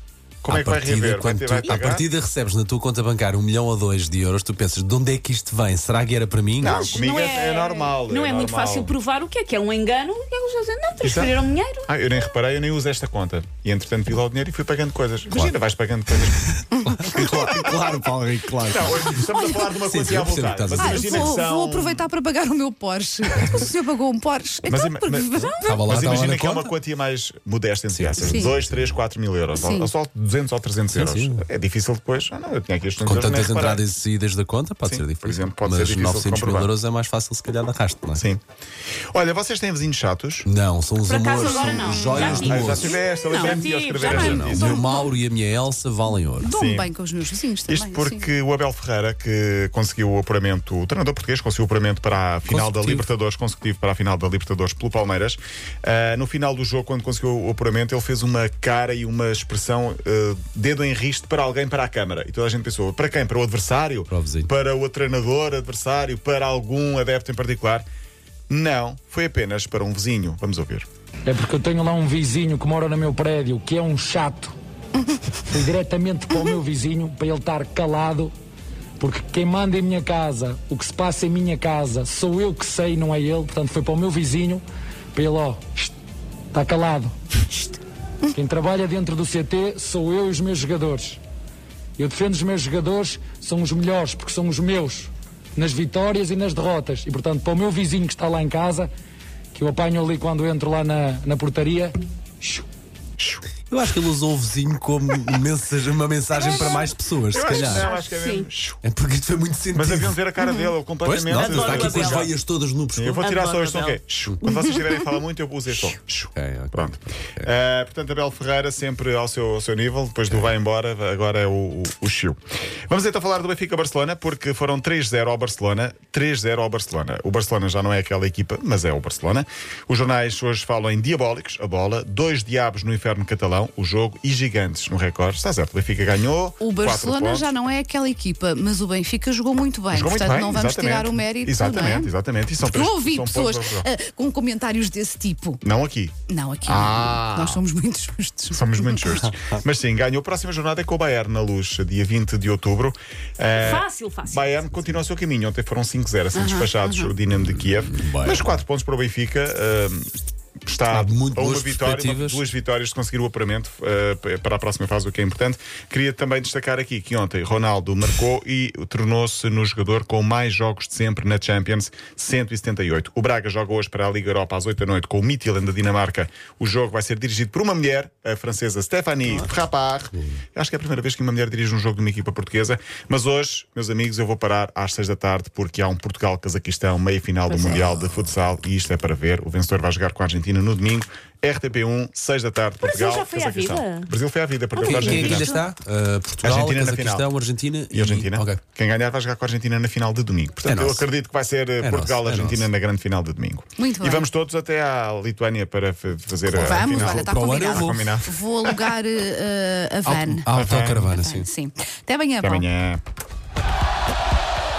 Como À é que vai partida, reaver? Vai quando ter- tu- vai à pagar? partida recebes na tua conta bancária um milhão ou dois de euros, tu pensas, de onde é que isto vem? Será que era para mim? Não, Mas comigo Não é, é normal. Não é, muito normal. fácil provar o que é que é um engano. Eles dizem, não, transferiram Exato. dinheiro. Ah, eu nem reparei, eu nem uso esta conta. E entretanto vi lá o dinheiro e fui pagando coisas. Imagina, vais pagando coisas. claro, claro, Paulo Rico, claro. Não, hoje estamos a falar de uma Sim, coisa sim, eu à percebo o que vontade. estás a Mas dizer. Ah, imagina que vou, são. vou aproveitar para pagar o meu Porsche. Mas o senhor pagou um Porsche. Mas Então, ima- porque- mas- Estava lá, Mas estava lá imagina na que é uma conta. quantia mais modesta, entre aspas. Sim. 2, 3, 4 mil euros. Sim. Ou, ou só 200 ou 300 euros. sim. É difícil depois. Ah, não, eu tinha aqui estes Com euros, nem tantas reparei. entradas e saídas da conta, pode Sim, ser por difícil. exemplo, pode mas ser difícil de 900 mil comprovar. euros é mais fácil, se calhar, de arrasto, não é? Sim. Olha, vocês têm vizinhos chatos? Não, são os Por acaso amores, agora são não. os joias Já do Ah, tive. já moço. tiveste, eu Não, lembrei-me de eu tive, escrever já esta não. notícia. O meu Mauro e a minha Elsa valem ouro. Dou-me Sim. bem com os meus vizinhos também. Isto porque sim. o Abel Ferreira, que conseguiu o apuramento, o treinador português conseguiu o apuramento para a final da Consecutivo. Libertadores, consecutivo para a final da Libertadores pelo Palmeiras. Ah, no final do jogo, quando conseguiu o apuramento, ele fez uma cara e uma expressão ah, dedo em risto para alguém para a câmara. E toda a gente pensou: para quem? Para o adversário? Para o vizinho. para o treinador adversário? Para algum adepto em particular? Não, foi apenas para um vizinho. Vamos ouvir. É porque eu tenho lá um vizinho que mora no meu prédio, que é um chato. Fui diretamente para o meu vizinho para ele estar calado, porque quem manda em minha casa, o que se passa em minha casa, sou eu que sei, não é ele. Portanto, foi para o meu vizinho para ele, ó, está calado. Quem trabalha dentro do CT sou eu e os meus jogadores. Eu defendo os meus jogadores, são os melhores, porque são os meus, nas vitórias e nas derrotas. E portanto, para o meu vizinho que está lá em casa, que eu apanho ali quando entro lá na, na portaria, Eu acho que ele usou o vizinho como mensagem- uma mensagem para mais pessoas, se calhar. acho que é mesmo. É porque isto foi muito sentido. Mas um haviam de ver a cara dele, ele completamente. Pois, nossa, Adoro está aqui com as Abel. veias todas no Eu vou pescoço. tirar Adoro só este som que Abel. é. shoo. Quando vocês estiverem a falar muito, eu uso este som. Shoo. Ok, ok. Pronto. Uh, portanto, Abel Ferreira sempre ao seu, ao seu nível, depois do vai embora, agora é o, o, o Chiu. Vamos então falar do Benfica Barcelona, porque foram 3-0 ao Barcelona, 3-0 ao Barcelona. O Barcelona já não é aquela equipa, mas é o Barcelona. Os jornais hoje falam em diabólicos, a bola, dois diabos no inferno catalão, o jogo, e gigantes no recorde. Está certo, o Benfica ganhou. O quatro Barcelona pontos. já não é aquela equipa, mas o Benfica jogou muito bem. Jogou muito portanto, bem, não vamos exatamente. tirar o mérito. Exatamente, não é? exatamente. E são Porque eu três- ouvi são pessoas pontos para jogar. ah, com comentários desse tipo. Não aqui. Não, aqui. Ah. Nós somos muito justos. Somos muito justos. Mas sim, ganhou a próxima jornada é com o Bayern na luz, dia 20 de outubro. Eh, Fácil, fácil. Bayern continua o seu caminho. assim Ontem foram 5-0 a ser despachados o Dinamo de Kiev. Mas 4 pontos para o Benfica. eh, está Há muito a uma boas vitória, uma, perspectivas. duas vitórias de conseguir o apuramento eh, p- para a próxima fase, o que é importante. Queria também destacar aqui que ontem Ronaldo marcou e tornou-se no jogador com mais jogos de sempre na Champions, 178. O Braga joga hoje para a Liga Europa às 8 da noite com o Midtjylland da Dinamarca. O jogo vai ser dirigido por uma mulher, a francesa Stéphanie Ah. Frappard. Acho que é a primeira vez que uma mulher dirige um jogo de uma equipa portuguesa. Mas hoje, meus amigos, eu vou parar às 6 da tarde porque há um Portugal-Cazaquistão, meia-final é. do Mundial de Futsal e isto é para ver. O vencedor vai jogar com a Argentina no domingo. RTP1, 6 um, da tarde, Brasil Portugal. já foi à Cazaquistão. vida? Brasil foi à vida, perdeu Ah, para a sim, Quem é que ainda Argentina. está? Uh, Portugal, Argentina na final. Cazaquistão, Argentina E a Argentina? Ok. Quem ganhar vai jogar com a Argentina na final de domingo. Portanto, É eu nosso. acredito que vai ser É nosso, é Portugal-Argentina nosso. na grande final de domingo. Muito e bem. vamos todos até à Lituânia para f- fazer a Vamos, final. olha, tá está Para o ano combinado. eu vou. Combinado. Vou alugar eh, a van. Auto- Autocaravana, sim. Sim. Até amanhã, Até Paulo. amanhã.